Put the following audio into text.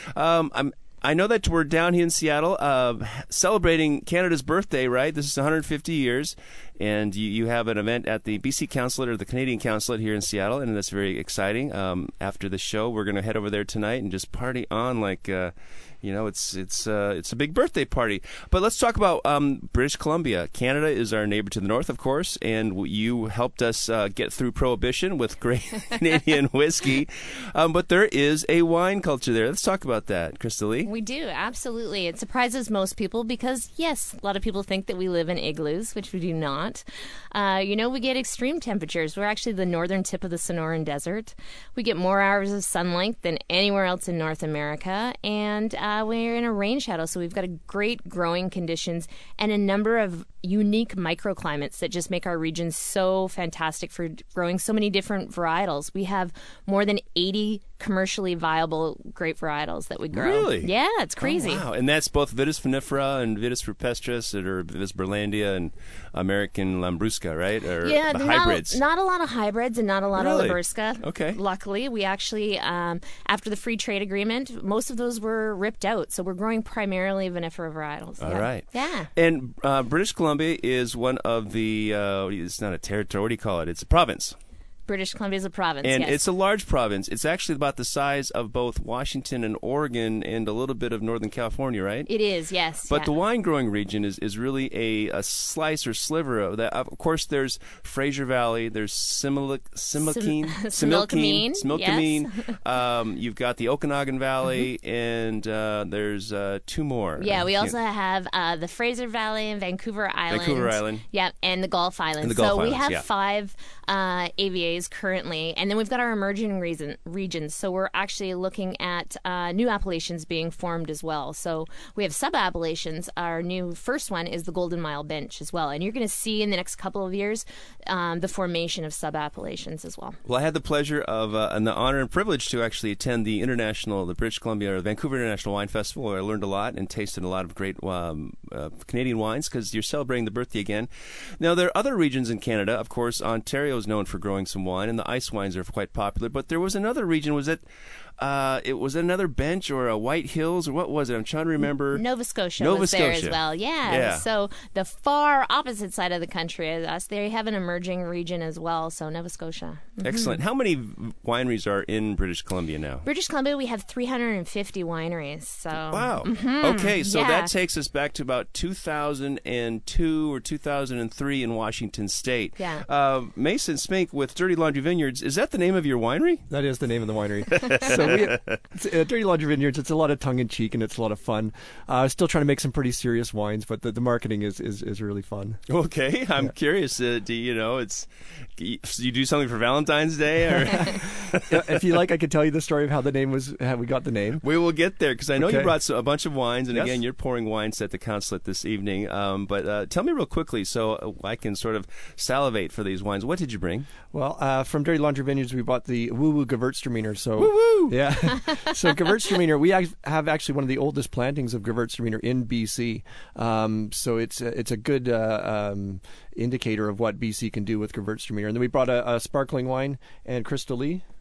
Um, I'm I know that we're down here in Seattle uh, celebrating Canada's birthday, right? This is 150 years, and you, you have an event at the BC Consulate or the Canadian Consulate here in Seattle, and that's very exciting. Um, after the show, we're going to head over there tonight and just party on like. Uh, you know, it's it's uh, it's a big birthday party. But let's talk about um, British Columbia. Canada is our neighbor to the north, of course, and you helped us uh, get through Prohibition with great Canadian whiskey. Um, but there is a wine culture there. Let's talk about that, Christa-Lee. We do absolutely. It surprises most people because yes, a lot of people think that we live in igloos, which we do not. Uh, you know, we get extreme temperatures. We're actually the northern tip of the Sonoran Desert. We get more hours of sunlight than anywhere else in North America, and uh, uh, we're in a rain shadow, so we've got great growing conditions and a number of unique microclimates that just make our region so fantastic for growing so many different varietals. We have more than 80 commercially viable grape varietals that we grow. Really? Yeah, it's crazy. Oh, wow. And that's both Vitis vinifera and Vitis rupestris or Vitis berlandieri and American Labrusca, right? Or yeah, the hybrids. Not, not, a lot of hybrids and not a lot really? of Labrusca. Okay. Luckily, we actually, um, after the free trade agreement, most of those were ripped out. So we're growing primarily vinifera varietals. All yeah. right. Yeah. And uh, British Columbia is one of the, uh, it's not a territory, what do you call it? It's a province. British Columbia is a province, and yes. it's a large province. It's actually about the size of both Washington and Oregon, and a little bit of Northern California, right? It is, yes. But yeah. the wine growing region is, is really a, a slice or sliver of that. Of course, there's Fraser Valley. There's Similkameen, Similkameen. Yes. um, you've got the Okanagan Valley, mm-hmm. and uh, there's uh, two more. Yeah, we also have uh, the Fraser Valley and Vancouver Island. Vancouver Island. Yeah, and the Gulf Islands. And the Gulf so Islands, we have yeah. five uh, AVAs currently, and then we've got our emerging reason, regions. So we're actually looking at uh, new appellations being formed as well. So we have sub appellations. Our new first one is the Golden Mile Bench as well, and you're going to see in the next couple of years um, the formation of sub appellations as well. Well, I had the pleasure of uh, and the honor and privilege to actually attend the international, the British Columbia or Vancouver International Wine Festival, where I learned a lot and tasted a lot of great um, uh, Canadian wines because you're celebrating the birthday again. Now there are other regions in Canada, of course. Ontario is known for growing some wine, and the ice wines are quite popular. But there was another region. Was it? Uh, it was another bench or a White Hills or what was it? I'm trying to remember. Nova Scotia Nova was there Scotia. as well. Yeah. Yeah. So the far opposite side of the country as us, they have an emerging region as well. So Nova Scotia. Excellent. How many wineries are in British Columbia now? British Columbia, we have 350 wineries. So Wow. Okay, so yeah. that takes us back to about 2002 or 2003 in Washington State. Yeah. Uh, Mason Spink with Dirty Laundry Vineyards. Is that the name of your winery? That is the name of the winery. so we, it's, uh, Dirty Laundry Vineyards. It's a lot of tongue in cheek and it's a lot of fun. Uh, still trying to make some pretty serious wines, but the, the marketing is, is, is really fun. Okay, I'm curious. Uh, do you know it's you do something for Valentine's Day, or if you like, I could tell you the story of how the name was, how we got the name. we will get there because I know you brought a bunch of wines, and Yes. again, you're pouring wines at the consulate this evening. Um, but uh, tell me real quickly, so uh, I can sort of salivate for these wines. What did you bring? Well, uh, from Dirty Laundry Vineyards, we bought the Woo Woo Gewürztraminer. So, Woo woo! yeah. so Gewürztraminer, we have actually one of the oldest plantings of Gewürztraminer in BC. Um, so it's a, it's a good uh, um, indicator of what BC can do with Gewürztraminer. And then we brought a, a sparkling wine and Christa-Lee.